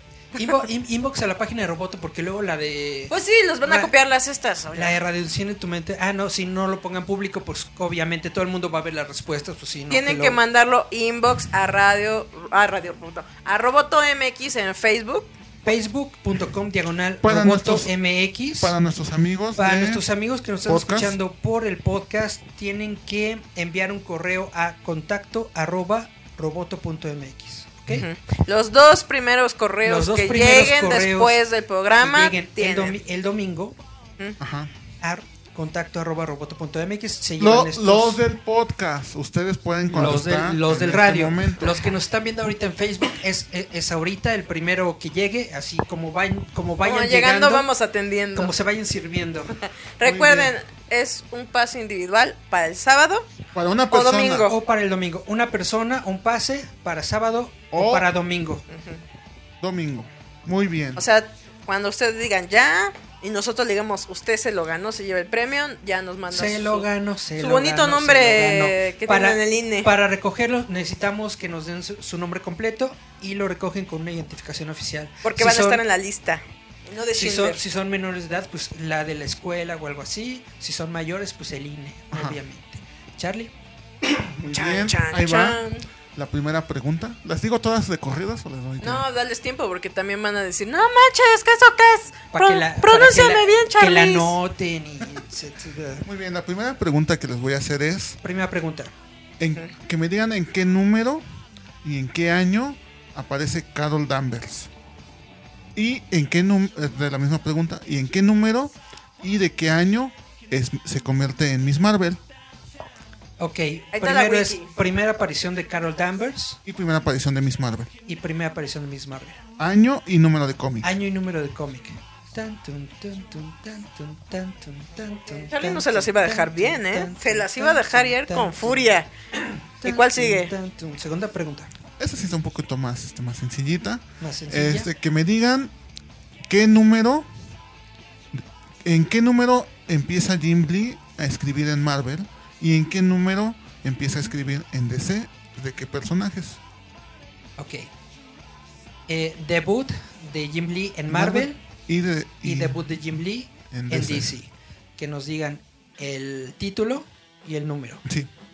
Inbo- in- inbox a la página de roboto porque luego la de... Pues sí, los van a La- copiar las estas. La de obvio. radiación en tu mente. Ah, no, si no lo pongan público, pues obviamente todo el mundo va a ver las respuestas. Pues, si no, Tienen lo- que mandarlo inbox a radio a radio no, a roboto mx en Facebook. Facebook.com diagonal Para roboto nuestros- MX. Para nuestros amigos. Para de- nuestros amigos que nos están podcast. escuchando por el podcast, tienen que enviar un correo a contacto arroba roboto.mx. ¿ok? Ujú. Los dos primeros correos Los dos que primeros lleguen correos después del programa Que lleguen el, tienen. domi- el domingo Ajá. a contacto arroba roboto.mx. Se Lo- llevan estos- los del podcast. Ustedes pueden los contestar. del, los en del este radio. momento. Los que nos están viendo ahorita en Facebook es, es, es ahorita el primero que llegue, así como, vayan como Como vayan llegando, llegando, vamos atendiendo. como se vayan sirviendo. Recuerden, es un paso individual para el sábado. Para una persona. domingo. o para el domingo, una persona, un pase para sábado o O- para domingo. Domingo. Muy bien. O sea, cuando ustedes digan ya y nosotros le digamos, usted se lo ganó, se lleva el premio, ya nos manda Se Ah, su- lo ganó, se su lo bonito ganó, nombre se lo ganó. que tiene en el INE. Para recogerlo necesitamos que nos den su, su nombre completo y lo recogen con una identificación oficial. Porque Si van a son- estar en la lista. No de si son, Schindler. si son menores de edad, pues la de la escuela o algo así. Si son mayores, pues el INE, Ajá. obviamente. Charlie, Muy Chan, bien. chan, Ahí va. chan. La primera pregunta. ¿Las digo todas de corridas o les doy tiempo? No, dales tiempo porque también van a decir, no manches, ¿qué eso qué es? para Pro- que la, pronúnciame para que la- bien, Charlie. Que la noten y etcétera. Muy bien. La primera pregunta que les voy a hacer es. Primera pregunta. en- que me digan en qué número y en qué año aparece Carol Danvers. Y en qué num- eh, de la misma pregunta, y en qué número y de qué año es- se convierte en Miss Marvel. Ok, está la primero es wiki. primera aparición de Carol Danvers Y primera aparición de Miss Marvel. y primera aparición de Miss Marvel. Año y número de cómic. Año y número de cómic. Tan, tun, tun, tun, tan, tun, tan, tun, tan, tun, Charlie tan, no se las tun, iba a tan, dejar tun, bien, ¿eh? tan, Se tun, las iba a tan, dejar tun, ir tan, con tun, furia. ¿Y tan, cuál tun, sigue? tan, tun. Segunda pregunta. Esta sí está un poquito más, este, más sencillita. Más sencilla. Este, que me digan qué número, en qué número empieza Jim Lee a escribir en Marvel y en qué número empieza a escribir en DC, de qué personajes. Ok. Eh, debut de Jim Lee en Marvel, y, de, y, debut de Jim Lee en, en DC. DC. Que nos digan el título y el número. Sí,